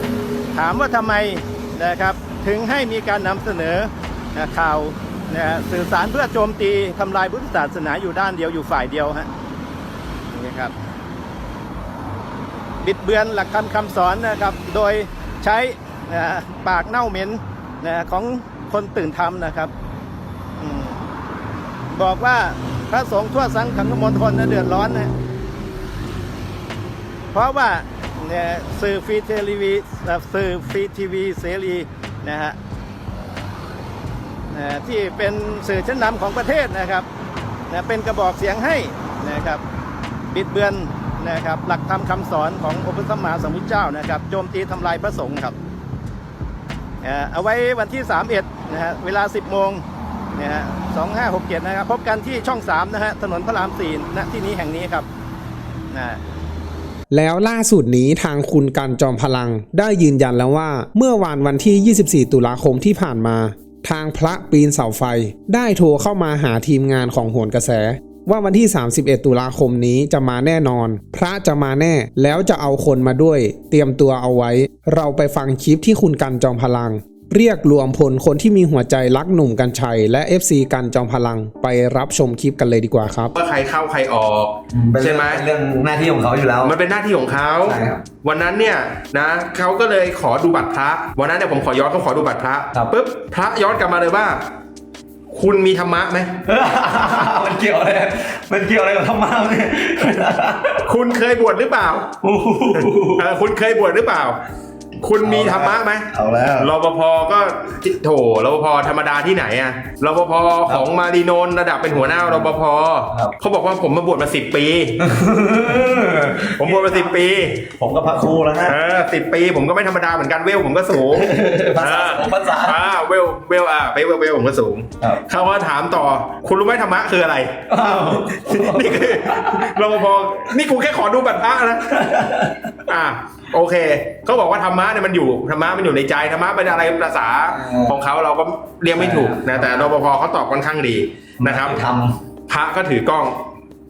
ถามว่าทำไมนะครับถึงให้มีการนำเสนอข่าวสื่อสารเพื่อโจมตีทำลายพุทธศาสนาอยู่ด้านเดียวอยู่ฝ่ายเดียวฮะนี่ครับ บิดเบือนหลักธรรมคำสอนนะครับ โดยใช้ปากเน่าเหม็นนะของคนตื่นธรรมนะครับบอกว่าพระสงฆ์ทั่วสังฆมณฑลนะเดือดร้อนนะเพราะว่าเนี่ยสื่อฟรีทีวีสื่อฟรีทีวีเสรีนะฮะที่เป็นสื่อชั้นนำของประเทศนะครับเป็นกระบอกเสียงให้นะครับ บิดเบือน นะครับ หลักธรรมคำสอนขององค์พระสัมมาสัมพุทธเจ้านะครับ โจมตีทำลายพระสงฆ์ครับ เอาไว้วันที่ 31 นะฮะ เวลา 10 โมงนะฮะ2567นะครับ พบกันที่ช่อง 3 นะฮะ ถนนพระราม4ณที่นี้แห่งนี้ครับนะแล้วล่าสุดนี้ทางคุณกันจอมพลังได้ยืนยันแล้วว่า เมื่อวานวันที่ 24 ตุลาคมที่ผ่านมา ทางพระปีนเสาไฟ ได้โทรเข้ามาหาทีมงานของโหนกระแส ว่าวันที่ 31 ตุลาคมนี้จะมาแน่นอน พระจะมาแน่แล้วจะเอาคนมาด้วย เตรียมตัวเอาไว้ เราไปฟังคลิปที่คุณกันจอมพลัง เรียกรวมพลคนที่มีหัวใจรักหนุ่มกัญชัย และ FC กันจอมพลังไปรับชมคลิปกันเลยดีกว่าครับ ว่าใครเข้าใครออก เป็นเรื่ใช่องไหม เป็นเรื่องหน้าที่ของเขาอยู่แล้ว มันเป็นหน้าที่ของเขา ใช่ครับวันนั้นเนี่ยนะเขาก็เลยขอดูบัตรพระ วันนั้นเนี่ยผมขอย้อนเขาขอดูบัตรพระครับ ปุ๊บพระย้อนกลับมาเลยว่า คุณมีธรรมะไหม มันเกี่ยวอะไร มันเกี่ยวอะไรกับธรรมะเนี่ย คุณเคยบวชหรือเปล่าโอ้โหเออคุณเคยบวชหรือเปล่า คุณมีธรรมะไหมเอาแล้วรปภก็โถรปภธรรมดาที่ไหนอะรปภของมารีโนนระดับเป็นหัวหน้ารปภครับเขาบอกว่าผมมาบวชมาสิบปี ผมบวชมาสิบปี ผมก็พระครูแล้วนะเออสิบปี ผมก็ไม่ธรรมดาเหมือนกันเวลผมก็สูงภาษาอ่ภาษาอ่าเวลเวลอ่าไปเวลเวลผมก็สูงครับเขาก็ถามต่อ คุณรู้ไหมธรรมะคืออะไรอ้าวนี่คือรปภนี่กูแค่ขอดูบัตรพระนะอ่า โอเคเขาบอกว่าธรรมะเนี่ยมันอยู่ธรรมะมันอยู่ในใจธรรมะเป็นอะไรภาษาของเขาเราก็เรียกไม่ถูกนะแต่รปภเขาตอบค่อนข้างดีนะครับทพระก็ถือกล้อง